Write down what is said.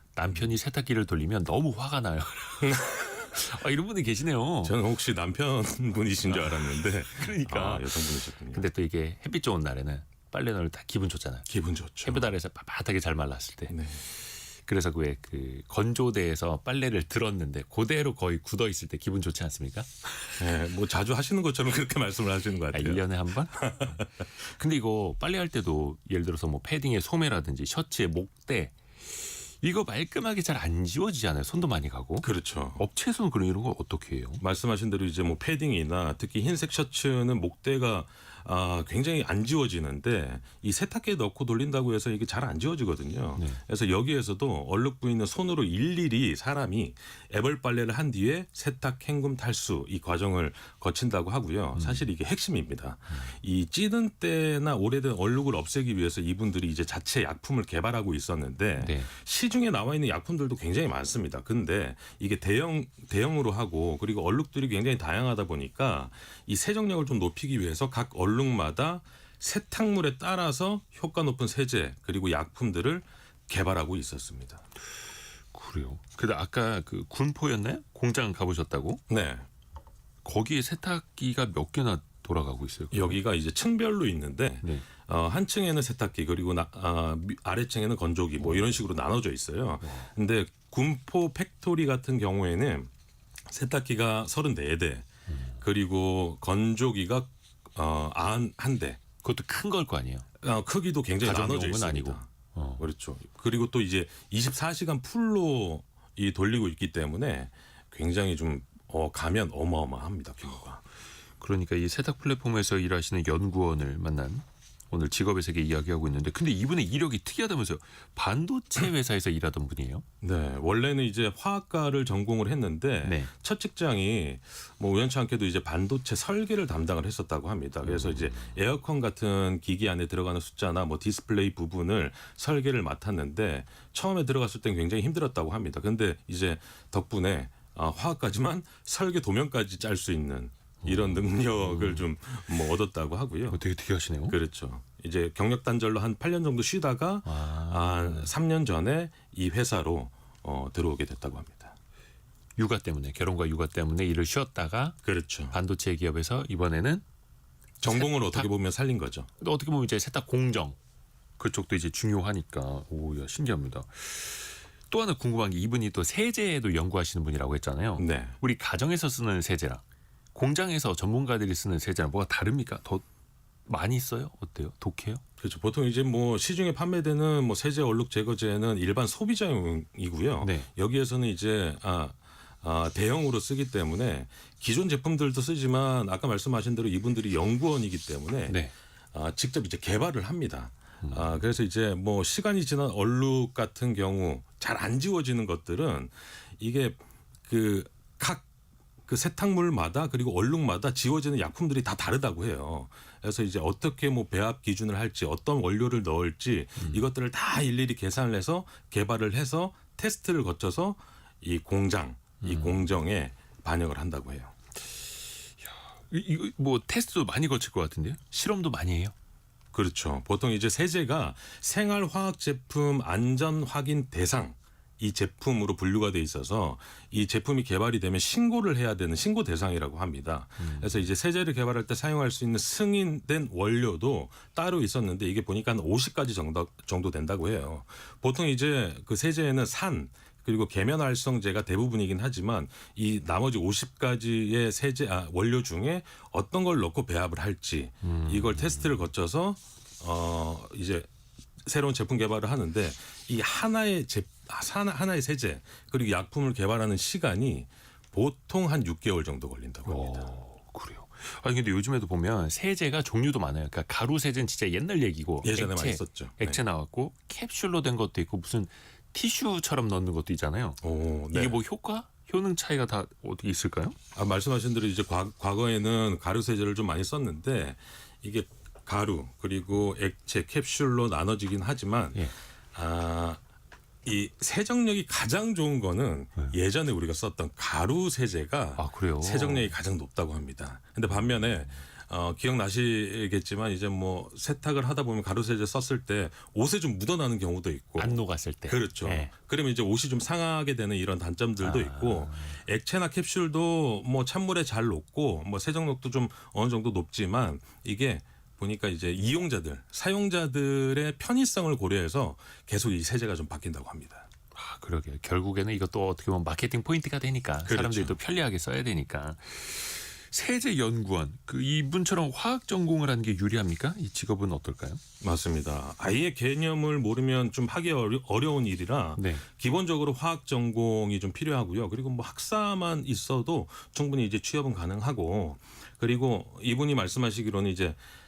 남편이 세탁기를 돌리면 너무 화가 나요. 아, 이런 분이 계시네요. 저는 혹시 남편분이신 줄 알았는데 그러니까. 아, 여성분이셨군요. 근데 또 이게 햇빛 좋은 날에는 빨래 널다 기분 좋잖아요. 기분 좋죠. 햇빛 아래서 빳빳하게 잘 말랐을 때. 네. 그래서 그왜 그 건조대에서 빨래를 들었는데 그대로 거의 굳어 있을 때 기분 좋지 않습니까? 네, 뭐 자주 하시는 것처럼 그렇게 말씀을 하시는 것 아, 같아요. 1년에 한 번? 근데 이거 빨래할 때도 예를 들어서 뭐 패딩의 소매라든지 셔츠의 목대 이거 말끔하게 잘 안 지워지잖아요. 손도 많이 가고. 그렇죠. 업체에서는 그런 이런 거 어떻게 해요? 말씀하신 대로 이제 뭐 패딩이나 특히 흰색 셔츠는 목대가 아, 굉장히 안 지워지는데 이 세탁기에 넣고 돌린다고 해서 이게 잘 안 지워지거든요. 네. 그래서 여기에서도 얼룩 부위는 손으로 일일이 사람이 애벌 빨래를 한 뒤에 세탁 헹굼 탈수 이 과정을 거친다고 하고요. 음. 사실 이게 핵심입니다. 이 찌든 때나 오래된 얼룩을 없애기 위해서 이분들이 이제 자체 약품을 개발하고 있었는데 네. 시중에 나와 있는 약품들도 굉장히 많습니다. 근데 이게 대형 대형으로 하고 그리고 얼룩들이 굉장히 다양하다 보니까 이 세정력을 좀 높이기 위해서 각 얼룩 마다 세탁물에 따라서 효과 높은 세제 그리고 약품들을 개발하고 있었습니다. 그래요. 근데 아까 그 군포였나요? 공장 가보셨다고? 네. 거기에 세탁기가 몇 개나 돌아가고 있어요. 여기가 이제 층별로 있는데 네. 어, 한 층에는 세탁기 그리고 나, 아, 미- 아래층에는 건조기 뭐 이런 식으로 나눠져 있어요. 근데 군포 팩토리 같은 경우에는 세탁기가 34대 그리고 건조기가 어, 한, 한 대. 그것도 큰 걸 거 아니에요. 어, 크기도 굉장히 나눠져 가정용은 있습니다. 아니고. 어. 그렇죠. 그리고 또 이제 24시간 풀로 이 돌리고 있기 때문에 굉장히 좀 어, 가면 어마어마합니다 규모가. 그러니까 이 세탁 플랫폼에서 일하시는 연구원을 만난 오늘 직업의 세계 이야기하고 있는데 근데 이분의 이력이 특이하다면서요. 반도체 회사에서 일하던 분이에요. 네, 원래는 이제 화학과를 전공을 했는데 네. 첫 직장이 뭐 우연치 않게도 이제 반도체 설계를 담당을 했었다고 합니다. 그래서 이제 에어컨 같은 기기 안에 들어가는 숫자나 뭐 디스플레이 부분을 설계를 맡았는데 처음에 들어갔을 땐 굉장히 힘들었다고 합니다. 근데 이제 덕분에 아, 화학까지만 설계 도면까지 짤 수 있는 이런 능력을 좀 뭐 얻었다고 하고요. 어, 되게 특이하시네요. 그렇죠. 이제 경력 단절로 한 8년 정도 쉬다가 아, 3년 전에 이 회사로 어, 들어오게 됐다고 합니다. 육아 때문에 결혼과 육아 때문에 일을 쉬었다가 그렇죠. 반도체 기업에서 이번에는 전공을 어떻게 보면 살린 거죠. 또 어떻게 보면 이제 세탁 공정 그쪽도 이제 중요하니까 오야 신기합니다. 또 하나 궁금한 게 이분이 또 세제에도 연구하시는 분이라고 했잖아요. 네. 우리 가정에서 쓰는 세제랑 공장에서 전문가들이 쓰는 세제랑 뭐가 다릅니까? 더 많이 써요? 어때요? 독해요? 그렇죠. 보통 이제 뭐 시중에 판매되는 뭐 세제 얼룩 제거제는 일반 소비자용이고요. 네. 여기에서는 이제 아, 아, 대형으로 쓰기 때문에 기존 제품들도 쓰지만 아까 말씀하신 대로 이분들이 연구원이기 때문에 네. 아, 직접 이제 개발을 합니다. 아, 그래서 이제 뭐 시간이 지난 얼룩 같은 경우 잘 안 지워지는 것들은 이게 그 각 그 세탁물마다 그리고 얼룩마다 지워지는 약품들이 다 다르다고 해요. 그래서 이제 어떻게 뭐 배합 기준을 할지 어떤 원료를 넣을지 이것들을 다 일일이 계산을 해서 개발을 해서 테스트를 거쳐서 이 공장, 이 공정에 반영을 한다고 해요. 이- 이거 뭐 테스트도 많이 거칠 것 같은데요? 실험도 많이 해요? 그렇죠. 보통 이제 세제가 생활화학 제품 안전 확인 대상 이 제품으로 분류가 돼 있어서 이 제품이 개발이 되면 신고를 해야 되는 신고 대상이라고 합니다. 그래서 이제 세제를 개발할 때 사용할 수 있는 승인된 원료도 따로 있었는데 이게 보니까 한 50가지 정도 정도 된다고 해요. 보통 이제 그 세제에는 산 그리고 계면 활성제가 대부분이긴 하지만 이 나머지 50가지의 세제 아, 원료 중에 어떤 걸 넣고 배합을 할지 이걸 테스트를 거쳐서 어 이제 새로운 제품 개발을 하는데 이 하나의 제 하나 하나의 세제 그리고 약품을 개발하는 시간이 보통 한 6개월 정도 걸린다고 합니다. 어, 그래요. 아니 근데 요즘에도 보면 세제가 종류도 많아요. 그러니까 가루 세제는 진짜 옛날 얘기고 예전에 액체, 많이 썼죠. 네. 액체 나왔고 캡슐로 된 것도 있고 무슨 티슈처럼 넣는 것도 있잖아요. 오, 네. 이게 뭐 효과, 효능 차이가 다 어떻게 있을까요? 아, 말씀하신 대로 이제 과, 과거에는 가루 세제를 좀 많이 썼는데 이게 가루 그리고 액체 캡슐로 나눠지긴 하지만 예. 아, 이 세정력이 가장 좋은 거는 예 전에 우리가 썼던 가루 세제가 네. 아. 세정력이 가장 높다고 합니다. 근데 반면에 어, 기억나시겠지만 이제 뭐 세탁을 하다 보면 가루 세제 썼을 때 옷에 좀 묻어나는 경우도 있고 안 녹았을 때. 그렇죠. 예. 그러면 이제 옷이 좀 상하게 되는 이런 단점들도 아. 있고 액체나 캡슐도 뭐 찬물에 잘 녹고 뭐 세정력도 좀 어느 정도 높지만 이게 보니까 이제 이용자들, 사용자들의 편의성을 고려해서 계속 이 세제가 좀 바뀐다고 합니다. 아 그러게요. 결국에는 이것도 어떻게 보면 마케팅 포인트가 되니까 그렇죠. 사람들이 또 편리하게 써야 되니까. 세제 연구원 그 이분처럼 화학 전공을 하는 게 유리합니까? 이 직업은 어떨까요? 맞습니다. 아예 개념을 모르면 좀 하기 어려, 어려운 일이라 네. 기본적으로 화학 전공이 좀 필요하고요. 그리고 뭐 학사만 있어도 충분히 이제 취업은 가능하고 그리고 이분이 말씀하시기로는 이제